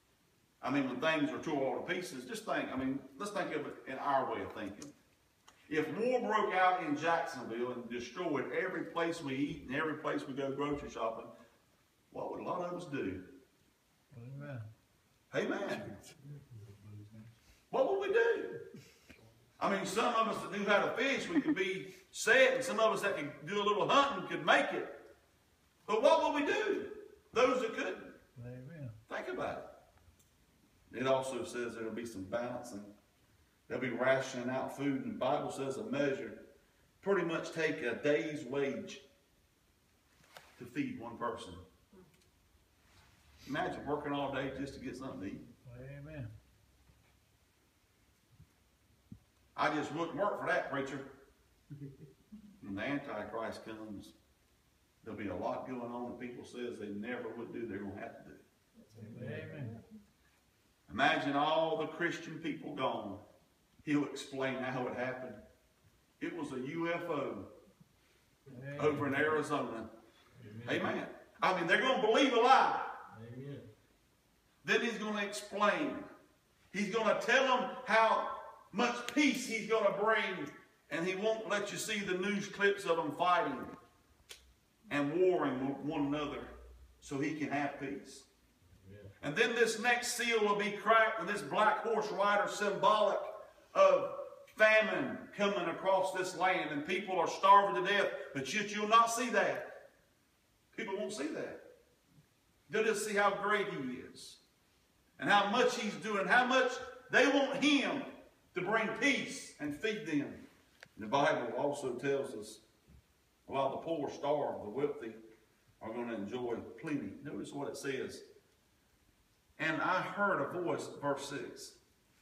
I mean, when things are tore all to pieces, just think, I mean, let's think of it in our way of thinking. If war broke out in Jacksonville and destroyed every place we eat and every place we go grocery shopping, what would a lot of us do? Amen. Amen. What would we do? I mean, some of us that knew how to fish, we could be set, and some of us that could do a little hunting could make it. But what would we do? Those that couldn't. Amen. Think about it. It also says there'll be some balancing. They'll be rationing out food, and the Bible says a measure pretty much take a day's wage to feed one person. Imagine working all day just to get something to eat. Amen. I just wouldn't work for that, preacher. When the Antichrist comes, there'll be a lot going on that people says they never would do, they're gonna have to do. Amen. Imagine all the Christian people gone. He'll explain how it happened. It was a UFO Amen. over in Arizona. Amen. I mean, they're gonna believe a lie. Amen. Then he's gonna explain. He's gonna tell them how much peace he's gonna bring, and he won't let you see the news clips of them fighting and warring with one another so he can have peace. And then this next seal will be cracked, and this black horse rider symbolic of famine coming across this land, and people are starving to death, but yet you'll not see that. People won't see that. They'll just see how great he is, and how much he's doing, how much they want him to bring peace and feed them. And the Bible also tells us while the poor starve, the wealthy are going to enjoy plenty. Notice what it says. And I heard a voice, verse 6,